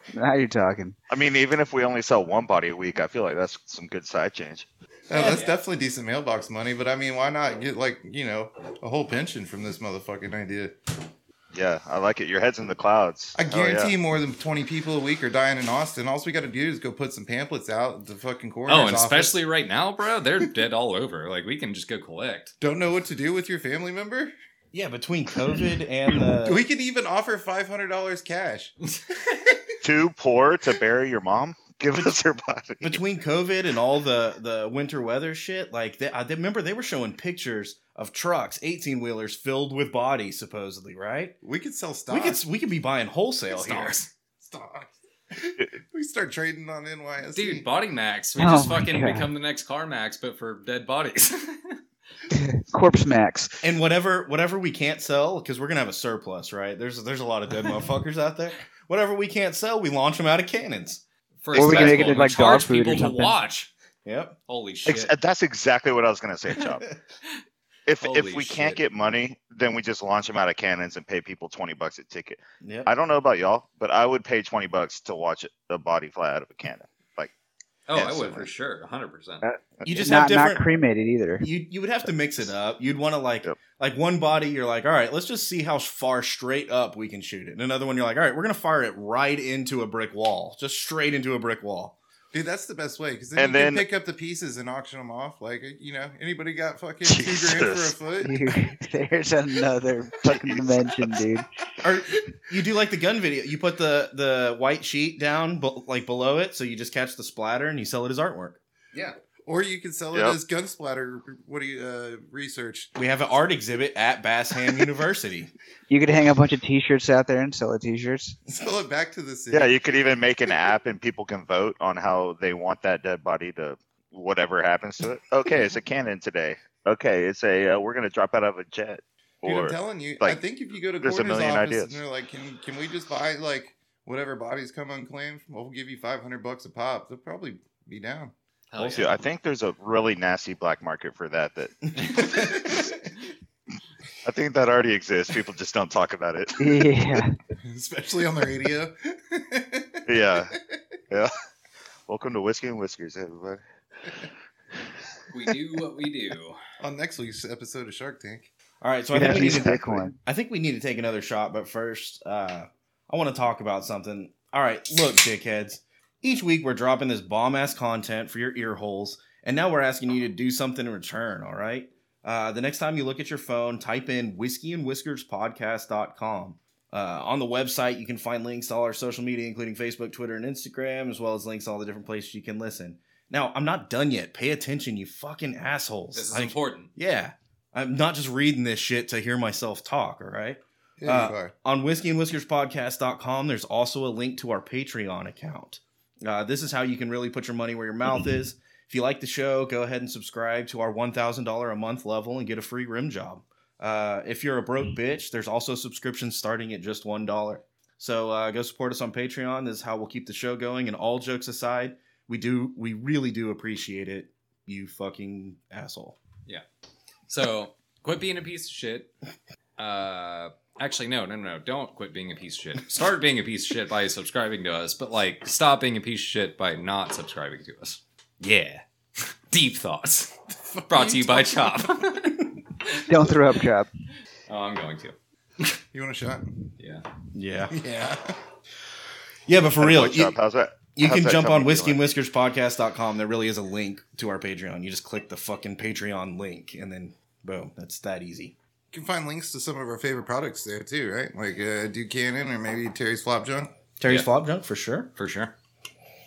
Now you're talking. I mean, even if we only sell one body a week, I feel like that's some good side change. No, Oh, that's Yeah. definitely decent mailbox money, but I mean, why not get like you know a whole pension from this motherfucking idea? Yeah, I like it. Your head's in the clouds. I Hell guarantee Oh, yeah. more than twenty people a week are dying in Austin. All we got to do is go put some pamphlets out at the fucking coroner's Oh, and office. especially right now, bro, they're dead all over. Like we can just go collect. don't know what to do with your family member. Yeah, between COVID and the We could even offer five hundred dollars cash. Too poor to bury your mom? Give us her body. between COVID and all the the winter weather shit, like they, I remember they were showing pictures of trucks, eighteen wheelers filled with bodies, supposedly. Right? We could sell stock. We could we could be buying wholesale here. Stars. stocks. we start trading on NYSE. Dude, Body Max. We Oh just my fucking God. become the next Car Max, but for dead bodies. Corpse Max. And whatever whatever we can't sell, because we're gonna have a surplus, right? There's there's a lot of dead motherfuckers out there. Whatever we can't sell, we launch them out of cannons. For Or we can make it example, like dog charge food or people to something. watch. Yep. Holy shit. Ex- that's exactly what I was gonna say, Chop. If Holy if we can't shit. get money, then we just launch them out of cannons and pay people twenty bucks a ticket. Yep. I don't know about y'all, but I would pay twenty bucks to watch a body fly out of a cannon. oh, yeah, I would so- for sure, hundred percent. you just have not different not cremated either. you you would have to mix it up. You'd want to like Yep. like one body, you're like, all right, let's just see how far straight up we can shoot it. And another one, you're like, all right, we're gonna fire it right into a brick wall, just straight into a brick wall. Dude, that's the best way because then And you then- can pick up the pieces and auction them off. Like you know, anybody got fucking two grand for a Jesus. foot? Dude, there's another fucking dimension, dude. Or you do like the gun video. You put the the white sheet down bu- like below it, so you just catch the splatter and you sell it as artwork. Yeah. Or you can sell it Yep. as gun splatter. What do you uh, research? We have an art exhibit at Bass Ham University. You could hang a bunch of T-shirts out there and sell the T-shirts. Sell it back to the city. Yeah, you could even make an app and people can vote on how they want that dead body to whatever happens to it. Okay, it's a cannon today. Okay, it's a uh, we're gonna drop out of a jet. Dude, I'm Or telling you, I like, think if you go to there's a quarters office million and ideas. they're like, "Can can we just buy like whatever bodies come unclaimed? We'll give you 500 bucks a pop." They'll probably be down. Hell Dude, I think there's a really nasty black market for that. That I think that already exists. People just don't talk about it. Yeah, Especially on the radio. yeah, yeah. Welcome to Whiskey and Whiskers, everybody. we do what we do. on next week's episode of Shark Tank. All right, so I you'd think have we to need use to Bitcoin. I think we need to take another shot, but first, uh, I want to talk about something. All right, look, dickheads. Each week we're dropping this bomb ass content for your ear holes, and now we're asking you to do something in return, all right? Uh, the next time you look at your phone, type in whiskey and whiskers podcast.com. Uh, on the website, you can find links to all our social media, including Facebook, Twitter, and Instagram, as well as links to all the different places you can listen. Now, I'm not done yet. Pay attention, you fucking assholes. This is Like, important. yeah. I'm not just reading this shit to hear myself talk, all right? There Uh, you are. on whiskeyandwhiskerspodcast.com there's also a link to our patreon account uh, this is how you can really put your money where your mouth is if you like the show go ahead and subscribe to our $1000 a month level and get a free rim job uh, if you're a broke bitch there's also subscriptions starting at just $1 so uh, go support us on patreon this is how we'll keep the show going and all jokes aside we do we really do appreciate it you fucking asshole So quit being a piece of shit. Uh, actually, no, no, no, no. Don't quit being a piece of shit. Start being a piece of shit by subscribing to us, but like stop being a piece of shit by not subscribing to us. Yeah. Deep thoughts. Brought to you by Chop. Don't throw up, Chop. oh, I'm going to. You want a shot? Yeah. yeah Yeah. yeah but for real you- How's that? You How's can that jump on coming, whiskey and whiskers podcast.com. There really is a link to our Patreon. You just click the fucking Patreon link and then boom, that's that easy. You can find links to some of our favorite products there too, right? Like uh, Buchanan or maybe Terry's Flop Junk. Terry's Yeah. flop junk for sure. For sure.